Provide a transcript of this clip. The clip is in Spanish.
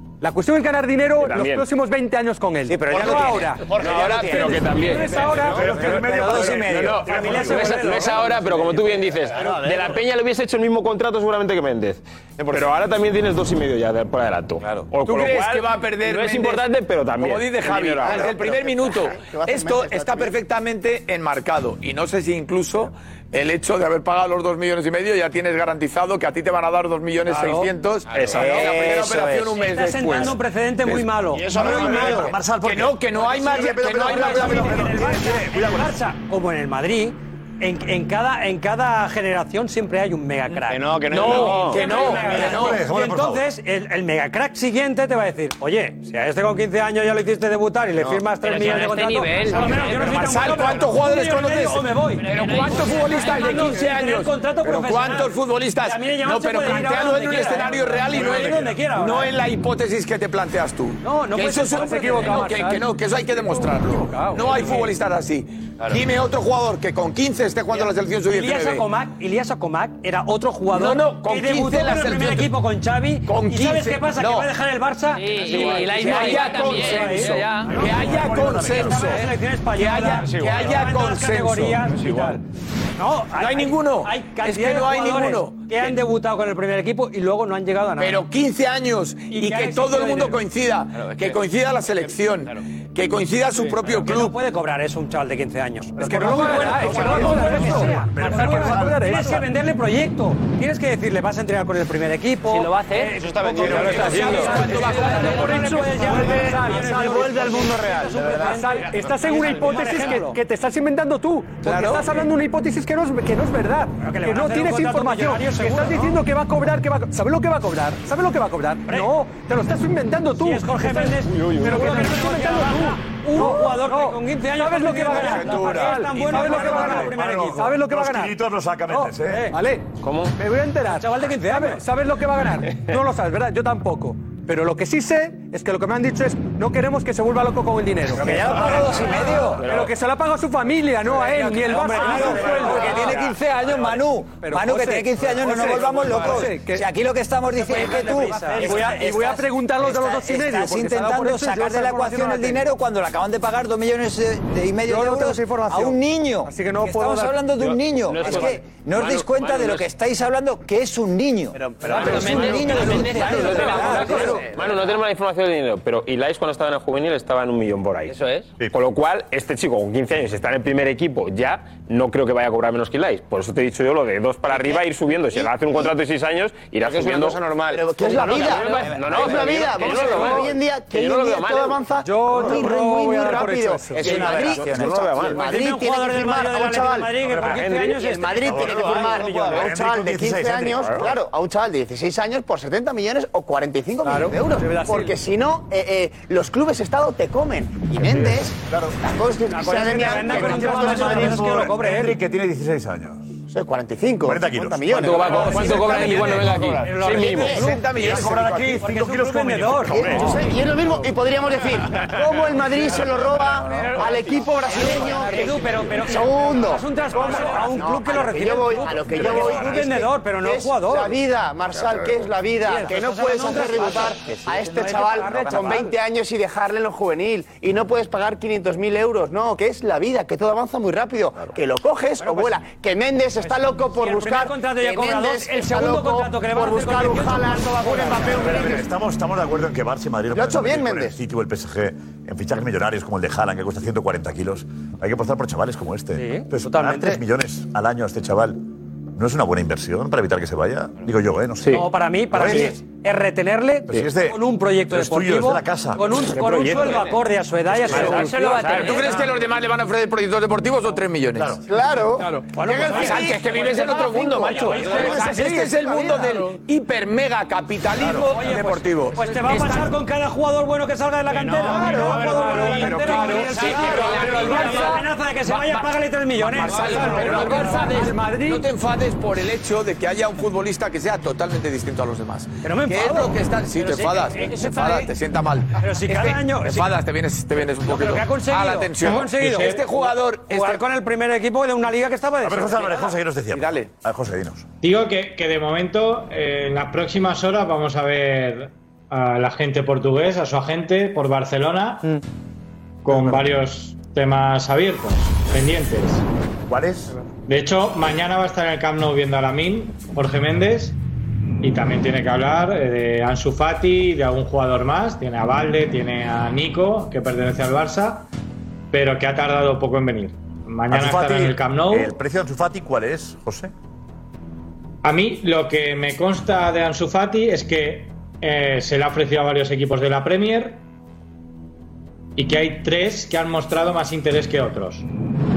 La cuestión es ganar dinero los también. próximos 20 años con él. Sí, pero ya no lo tiene. ahora. Jorge, ya lo tiene. pero que también. No es ahora, Pero- pero- pero- dos y no, medio. no, Familia no es- Seguro. no es ahora, pero como tú bien dices, Claro, de la Peña le hubiese hecho el mismo contrato seguramente que Méndez. Eh, Pero ahora también tienes dos y medio ya de- por adelanto. O- ¿Tú con lo crees cual, que va a perder No es Méndez? importante, pero también. Como dice el Javi, dinero ahora. desde el primer minuto, que va a hacer esto Méndez ahora está perfectamente enmarcado. Y no sé si incluso el hecho de haber pagado los dos millones y medio ya tienes garantizado que a ti te van a dar dos millones Claro. seiscientos Claro. en la primera Eso operación es. un mes Está después. sentando un precedente muy Es- malo. Y eso Muy no es malo. correcto. Marcel, ¿por que qué? no, que no hay Sí, más, sí, pero- que no hay pero- más. pero- pero- pero- En el Barça, como en el Madrid, en, en cada, en cada generación siempre hay un mega crack. Que no, que no, no. que no. Hombre, que no. hombre, hombre, Y por favor. entonces el, el mega crack siguiente te va a decir, oye, si a este con 15 años ya lo hiciste debutar y le No, firmas 3 pero si a millones de este contrato, pues, nivel. a lo menos yo no Pero soy tan Marsal, bueno, pero ¿cuántos un jugadores millón y medio conoces? O me voy. Pero ¿cuántos futbolistas de 15 años? Pero ¿Cuántos futbolistas? No, pero planteado en un ¿eh? escenario real y no en, no en la hipótesis que te planteas tú. No, no Que puede eso ser es un- siempre que no, equivocado, que, Marcelo. que no, que eso hay que demostrarlo. No hay futbolistas así. Dime otro jugador que con 15 esté jugando en la selección Ilias sub-19. Acomac, Ilias Acomac era otro No, jugador no, con que debutó 15 en la el primer selección. equipo con Xavi. Con ¿Y sabes 15, qué pasa? no. Que va a dejar el Barça. Sí, y la Isla Isla también, sí, ya. Que haya consenso. En la selección española, Que haya- que estaba en haya todas las consenso. categorías Es y igual. tal. No, hay, ninguno. Hay cantidad Es que de no hay jugadores ninguno. que han debutado con el primer equipo y luego no han llegado a nada. Pero 15 años y, que todo el mundo coincida. que coincida la selección. Que coincida su propio club. No puede cobrar eso un chaval de 15 años. Es que no no puede, cobra, es es que que no no cobra, cobra, es que no sea. cobra. Pero No Marcel, cobra, Tienes Marcel. que venderle proyecto. Tienes que decirle, vas a entrenar con el primer equipo. Si lo va a hacer, eso está vendido. Ya lo está haciendo. Vuelve al mundo real. Estás en una hipótesis que, que te estás inventando tú. Porque estás hablando de una hipótesis que no es, que no es verdad. que Que, le van a no hacer un tienes contrato información. millonario que seguro, estás ¿no? diciendo que va a cobrar, que va a co- ¿Sabes lo que va a cobrar? ¿Sabes lo que va a cobrar? No, te lo estás inventando tú. es Jorge Estás- Méndez. Pero que Uy, te uy, lo estás uy. inventando tú. Un No, jugador no. que con 15 años ¿Sabes lo que va a ganar? Ventura. Es tan bueno, Y ¿Sabes lo que va a Manolo, ganar el primer Manolo, equipo? ¿Sabes lo que va a los ganar? kilitos los saca No, Méndez, ¿eh? Vale. ¿Cómo? Me voy a enterar. Chaval de 15 años. ¿Sabes- ¿Sabes lo que va a ganar? No lo sabes, ¿verdad? Yo tampoco. Pero lo que sí sé es que lo que me han dicho es no queremos que se vuelva loco con el dinero. Pero que ya lo ha pagado dos y medio. Pero que se lo ha pagado su familia, no a él, ni el Barça, ni su sueldo. Porque tiene 15 años, Manu. Pero, Manu, que José, tiene 15 años, no nos José, volvamos locos. José, que- Si aquí lo que estamos diciendo es que tú. Y voy a- y voy a estás- preguntarlos de los dos y estás- medio, porque Estás se ha dado intentando por hecho y yo sacar esa de la ecuación información no el la tengo. dinero cuando le acaban de pagar 2 millones eh, de- y medio Yo de no tengo euros esa a información. un niño. Así que no puedo Estamos dar- hablando de un Yo- niño. no es es que correcto. no os Manu, dais cuenta Manu, de no lo es- que estáis hablando, que es un niño. Pero Es un niño de 15 años. Manu, no tenemos la información del dinero, pero Ilais cuando estaba en el juvenil estaba en un millón por ahí. Eso es. Con lo cual, este chico con 15 años está en el primer equipo ya, no creo que vaya a cobrar menos que Ilais. Por eso te he dicho yo lo de dos para arriba, ir subiendo. Si le hace un contrato de 6 años, irá Porque es una subiendo. cosa normal. Pero que es la no, no, vida. que a mí me parece- No, no, Es la que yo- vida. que yo no Vamos a lo ver, veo hoy en mal. día- que yo no hoy en lo día veo mal, todo ¿eh? avanza Yo muy, no muy, voy muy a dar por rápido. hecho eso. Es Y el una Madrid- aberración, yo no lo veo mal. el Madrid Dime un tiene jugador que del firmar Madrid a o un del chaval. Atlético de Madrid, que por este 15 Henry, años y el es- Madrid No, tiene no, que no, firmar no, a un Henry chaval con de 16, 15 Henry, años, claro. claro, Claro, a un chaval de 16 años por 70 millones o 45 millones de de euros. Brasil. Porque si no, eh, eh, los clubes Estado te comen. Y vendes las cosas Ah, pues que se cosa es que te vendan, pero yo creo que eso también es que lo cobre él. que tiene 16 años. Soy 45, 40 40 kilos. millones. ¿Cuánto va- cuánto cobra él igual no venga aquí? Sí, mínimo. 60 millones. Quiere cobrar aquí Porque es cinco un kilos club como mínimo. vendedor, hombre. Yo sé, Y es lo mismo, y podríamos decir, cómo el Madrid se lo roba al equipo brasileño. Edu, pero, pero Segundo. Es un traspaso a un club que a lo lo que recibe. yo voy, el club. a lo que Pero yo voy Es un es que vendedor, pero no es jugador. La vida, Marsal, que es la vida, Mira, que no estás puedes hablando de hacer un traspaso. debutar Que sí, a que no este hay que pagarle chaval al con chaval. 20 años y dejarle en lo juvenil y no puedes pagar 500.000 euros, no, que es la vida, que todo avanza muy rápido, que lo coges o vuela, que Méndez está loco por pues, si el primer buscar, contrato ya que cobra Méndez dos, el está segundo loco contrato que le van a por hacer con buscar un 18 Haaland o un Mbappé, un Pero, pero, Vinicius. estamos, estamos de acuerdo en que Barça y Madrid Lo ha hecho pueden competir bien, con Méndez. El City o el PSG en fichajes millonarios como el de Haaland, que cuesta 140 kilos. Hay que apostar por chavales como este. Entonces, totalmente. 3 millones al año a este chaval no es una buena inversión para evitar que se vaya. Digo yo, ¿eh? No sé. No, para mí, para ¿Lo mí. es? es retenerle Pero si es de- con un proyecto pero es tuyo, deportivo, es de la casa. con un, ¿Qué con un proyecto? sueldo acorde a su edad y a su Pero dárselo a evolución. Terry. ¿Tú crees que los demás le van a ofrecer proyectos deportivos o 3 millones? Claro. Bueno, pues, Llega el Sánchez, cinco, que vives pues, en otro llega mundo, cinco, macho. ya ves, Este así es es el la mundo vida, del hiper mega capitalismo Oye, pues- deportivo. Pues te va a pasar con cada jugador bueno que salga de la cantera. Claro, cada jugador bueno de la cantera. que sí, salga. pero al Y Barça- la amenaza de que se Va- vaya, va- págale 3 millones. Barça- pero al Barça del Madrid. No te enfades por el hecho de que haya un futbolista que sea totalmente distinto a los demás. Pero me ¿Qué es enfado. lo que está? Si Pero te sí, enfadas, eh, te eso está enfadas, bien. te sienta mal. Pero si cada año- Te si- enfadas, te vienes, te vienes un No, poquito. pero ¿qué ha conseguido? A la tensión. ¿Qué ha conseguido? Este jugador. Jugar con el primer equipo de una liga que estaba de A ver, José Álvarez, José, ¿qué nos decíamos? Dale. A ver, José, dinos. Digo que, que de momento, eh, en las próximas horas vamos a ver a la gente portugués, a su agente por Barcelona, con varios temas abiertos, pendientes. ¿Cuáles? De hecho, mañana va a estar en el Camp Nou viendo a Lamin, Jorge Méndez, y también tiene que hablar eh, de Ansu Fati, de algún jugador más. Tiene a Valde, tiene a Nico, que pertenece al Barça, pero que ha tardado poco en venir. Mañana Ansu Fati, estará en el Camp Nou. ¿El precio de Ansu Fati cuál es, José? A mí lo que me consta de Ansu Fati es que eh, se le ha ofrecido a varios equipos de la Premier y que hay tres que han mostrado más interés que otros.